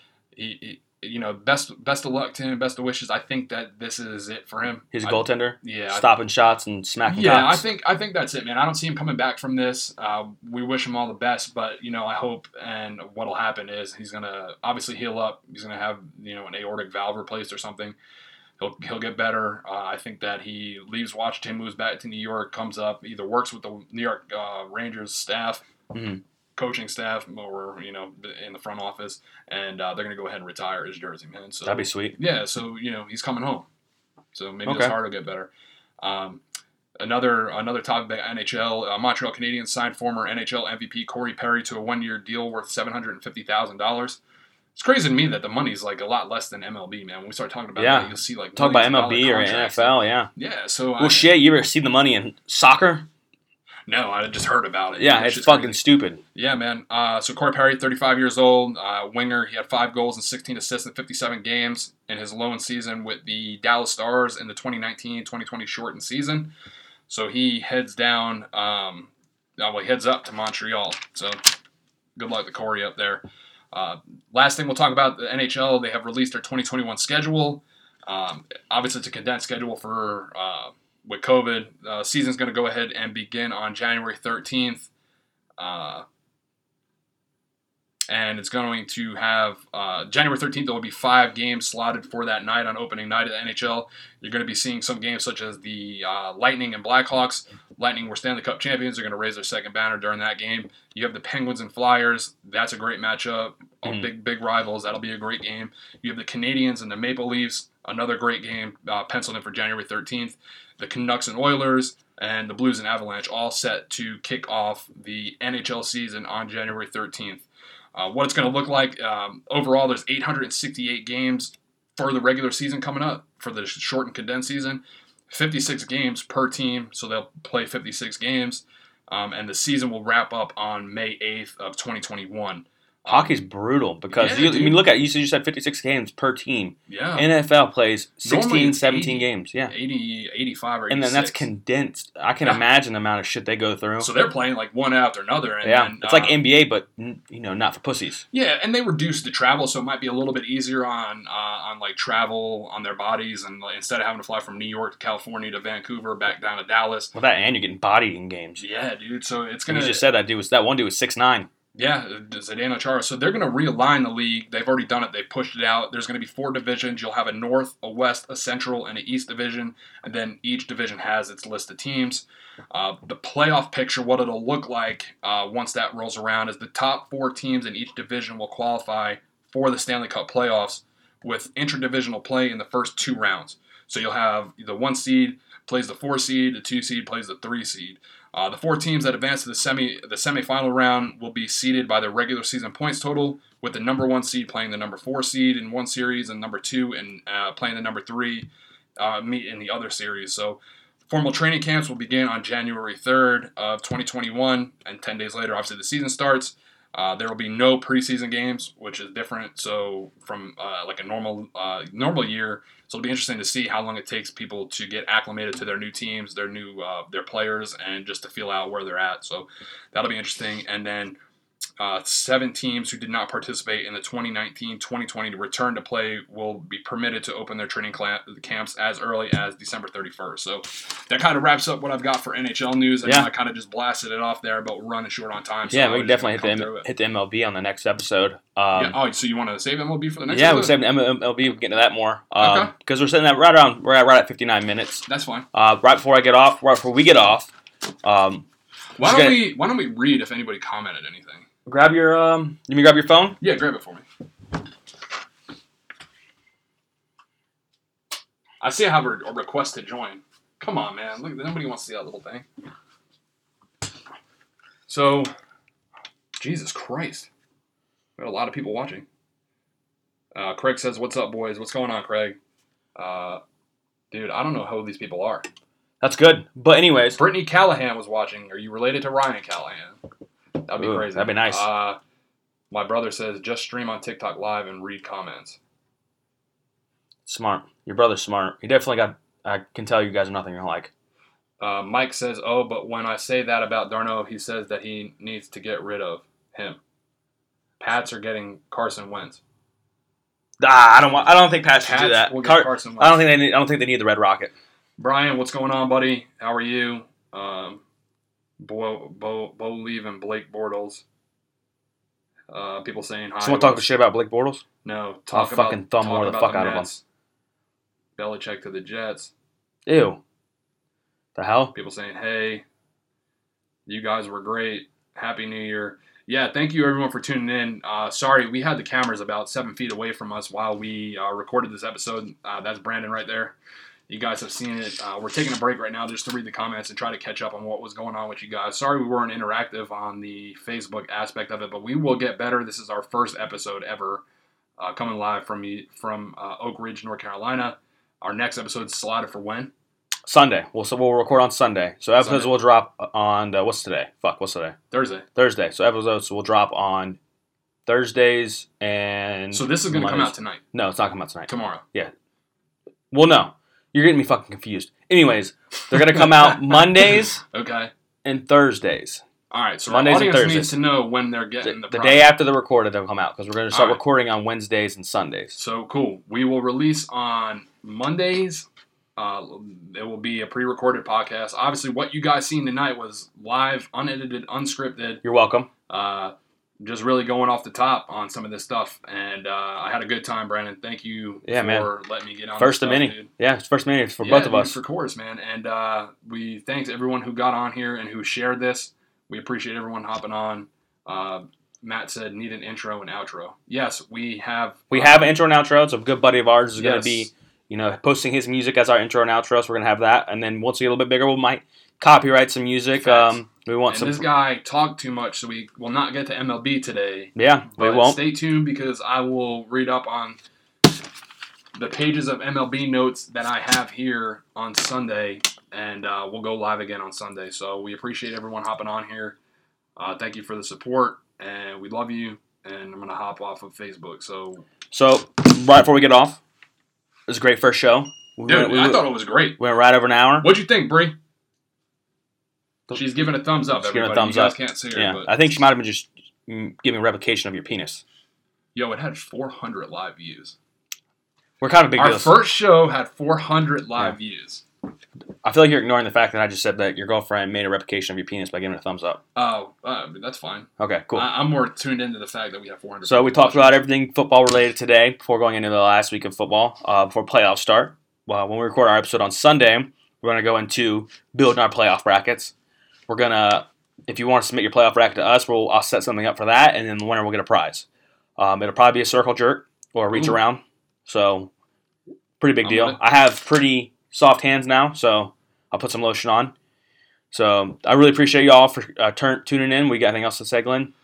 He, he, you know, best best of luck to him. Best of wishes. I think that this is it for him. He's a I- goaltender, Yeah, I- stopping shots and smacking. yeah, cocks. I think I think that's it, man. I don't see him coming back from this. Uh, we wish him all the best, but you know, I hope and what'll happen is he's gonna obviously heal up. He's gonna have you know an aortic valve replaced or something. He'll he'll get better. Uh, I think that he leaves Washington, moves back to New York, comes up, either works with the New York uh, Rangers staff. Mhm. Coaching staff, or you know, in the front office, and uh, they're gonna go ahead and retire his jersey, man. So that'd be sweet. yeah, so you know he's coming home, so maybe Okay. his heart will get better. Um, another another topic about NHL: uh, Montreal Canadiens signed former NHL MVP Corey Perry to a one-year deal worth seven hundred and fifty thousand dollars. It's crazy to me that the money's like a lot less than MLB, man. When we start talking about Yeah. that, you'll see like Talk about millions of MLB dollar or contracts. NFL. Yeah. Yeah, so I, Well, shit, you ever seen the money in soccer? no, I just heard about it. Yeah, That it's shit's fucking crazy. stupid. Yeah, man. Uh, so Corey Perry, 35 years old, uh, winger. He had five goals and 16 assists in 57 games in his lone season with the Dallas Stars in the 2019-2020 shortened season. So he heads down. Um, uh, well, he heads up to Montreal. So good luck to Corey up there. Uh, last thing we'll talk about the NHL. They have released their 2021 schedule. Um, obviously, it's a condensed schedule for uh, with COVID. Uh, season's going to go ahead and begin on January 13th. Uh, and it's going to have uh, January 13th. There will be five games slotted for that night on opening night of the NHL. You're going to be seeing some games such as the uh, Lightning and Blackhawks. Lightning were Stanley Cup champions. They're going to raise their second banner during that game. You have the Penguins and Flyers. That's a great matchup. All Mhm. Big big rivals. That'll be a great game. You have the Canadians and the Maple Leafs. Another great game uh, penciled in for January 13th. The Canucks and Oilers. And the Blues and Avalanche all set to kick off the NHL season on January 13th uh, what it's going to look like. Um, overall, there's 868 games for the regular season coming up for the sh- short and condensed season. 56 games per team, so they'll play 56 games, um, and the season will wrap up on May 8th of 2021. Hockey's brutal because Yeah, you, I dude. mean, look at you said you said 56 games per team. Yeah, NFL plays 16, Normally it's 17 80. games. Yeah. 80, 85 or And then that's 86. condensed. I can Yeah. imagine the amount of shit they go through. so they're playing like one after another. And yeah, then, it's like uh, NBA, but mm, you know, not for pussies. Yeah, and they reduce the travel, so it might be a little bit easier on uh, on like travel on their bodies, and like, instead of having to fly from New York to California to Vancouver back down to Dallas. Well, that and you're getting bodied in games. Yeah, dude. So it's And gonna you just said that dude was that one dude was six nine. yeah, uh, Zdeno Chara. So they're gonna realign the league. They've already done it. They pushed it out. There's gonna be four divisions. You'll have a North, a West, a Central, and an East division, and then each division has its list of teams. Uh, the playoff picture, what it'll look like uh, once that rolls around, is the top four teams in each division will qualify for the Stanley Cup playoffs with interdivisional play in the first two rounds. So you'll have the one seed plays the four seed, the two seed plays the three seed. Uh, the four teams that advance to the semi the semifinal round will be seeded by their regular season points total, with the number one seed playing the number four seed in one series, and number two and uh, playing the number three uh, meet in the other series. So. Formal training camps will begin on January 3rd of 2021, and 10 days later, obviously, the season starts. Uh, there will be no preseason games, which is different. So from uh, like a normal uh, normal year, so it'll be interesting to see how long it takes people to get acclimated to their new teams, their new uh, their players, and just to feel out where they're at. So that'll be interesting. And then uh, seven teams who did not participate in the 2019-2020 return to play will be permitted to open their training cla- camps as early as December 31st. So that kind of wraps up what I've got for NHL news. I know Yeah. I kind of just blasted it off there, but we're running short on time. so yeah, I we was can just definitely gonna hit come the through M- it. hit the MLB on the next episode. Um, yeah. Oh, so you want to save MLB for the next? yeah, we episode? said MLB. We're getting to that more because Okay. we're sitting at right around we're at right at 59 minutes. That's fine. Uh, right before I get off, right before we get off, um, Why Just don't gonna- we? Why don't we read if anybody commented anything? grab your um, you mean grab your phone? Yeah, grab it for me. I see I have a, a request to join. Come on, man. Look, nobody wants to see that little thing. So, Jesus Christ. We had a lot of people watching. Uh, Craig says, What's up, boys? What's going on, Craig? Uh, dude, I don't know who these people are. That's good. But anyways, Brittany Callahan was watching. Are you related to Ryan Callahan? That'd be Ooh, crazy. that'd be nice. Uh, My brother says just stream on TikTok live and read comments. Smart. Your brother's smart. He definitely got. I can tell you guys are nothing alike. Uh, Mike says, "Oh, but when I say that about Darno, he says that he needs to get rid of him. Pats are getting Carson Wentz. Ah, I don't want. I don't think Pats, should do Pats that. will get Car- Carson Wentz. I don't think they need. I don't think they need the Red Rocket. Brian, what's going on, buddy? How are you? Um, Bo, Bo, Bo Leave and Blake Bortles. Uh, people saying hi. Someone talking shit about Blake Bortles. No, talk I'll about, fucking thumb talk more the about fuck out of 'em. Mets. Belichick to the Jets. Ew. The hell? People saying, "Hey, you guys were great. Happy New Year." Yeah, thank you everyone for tuning in. Uh, sorry, we had the cameras about seven feet away from us while we uh, recorded this episode. Uh, that's Brandon right there. You guys have seen it. Uh, we're taking a break right now just to read the comments and try to catch up on what was going on with you guys. Sorry we weren't interactive on the Facebook aspect of it, but we will get better. This is our first episode ever uh, coming live from from uh, Oak Ridge, North Carolina. Our next episode is slotted for when? Sunday. Well, so we'll record on Sunday. So episodes Sunday. will drop on uh, what's today? Fuck, what's today? Thursday. Thursday. So episodes will drop on Thursdays and. So this is going to come Mondays. out tonight, No, it's not coming out tonight. tomorrow. Well, no, you're getting me fucking confused. Anyways, they're gonna come out Mondays Okay. and Thursdays. All right. So Mondays our and audience needs Thursdays. to know when they're getting The, the, the product. day after the recorded, they'll come out because we're gonna start Alright. recording on Wednesdays and Sundays. So cool. We will release on Mondays. Uh, it will be a pre-recorded podcast. Obviously, what you guys seen tonight was live, unedited, unscripted. You're welcome. Uh, just really going off the top on some of this stuff, and uh, I had a good time, Brandon. Thank you Yeah, for man. letting me get on. First this of stuff, many. dude. Yeah, it's first many for Yeah, both of dude, us. for course, man. And uh, we thanks everyone who got on here and who shared this. We appreciate everyone hopping on. Uh, Matt said, "Need an intro and outro." Yes, we have. we uh, have an intro and outro. It's a good buddy of ours is gonna yes. be, you know, posting his music as our intro and outro. So we're gonna have that, and then once we get a little bit bigger, we might copyright some music. Facts. Um, we want And some. this guy talked too much, so we will not get to MLB today. yeah, we But won't. stay tuned because I will read up on the pages of MLB notes that I have here on Sunday, and uh, we'll go live again on Sunday. So we appreciate everyone hopping on here. Uh, thank you for the support, and we love you. And I'm gonna hop off of Facebook. So, So right before we get off, it was a great first show. We dude, went, we I went- thought it was great. went right over an hour. What'd you think, Bree? She's giving a thumbs up. She's giving a Everybody, thumbs you guys up. can't see her, Yeah, but I think she might have been just mm, giving a replication of your penis. yo, it had 400 live views. We're kind of big Our deals. first show had 400 live views. I feel like you're ignoring the fact that I just said that your girlfriend made a replication of your penis by giving it a thumbs up. Oh, uh, that's fine. Okay, cool. I, I'm more tuned into the fact that we have 400. So we talked about everything football related today before going into the last week of football, uh, before playoffs start. Well, when we record our episode on Sunday, we're going to go into building our playoff brackets. We're going to, if you want to submit your playoff bracket to us, we'll I'll set something up for that, and then the winner will get a prize. Um, it'll probably be a circle jerk or a reach Ooh. around. So, pretty big I'm deal. with it. I have pretty soft hands now, so I'll put some lotion on. So I really appreciate y'all for uh, turn, tuning in. We got anything else to say, Glenn?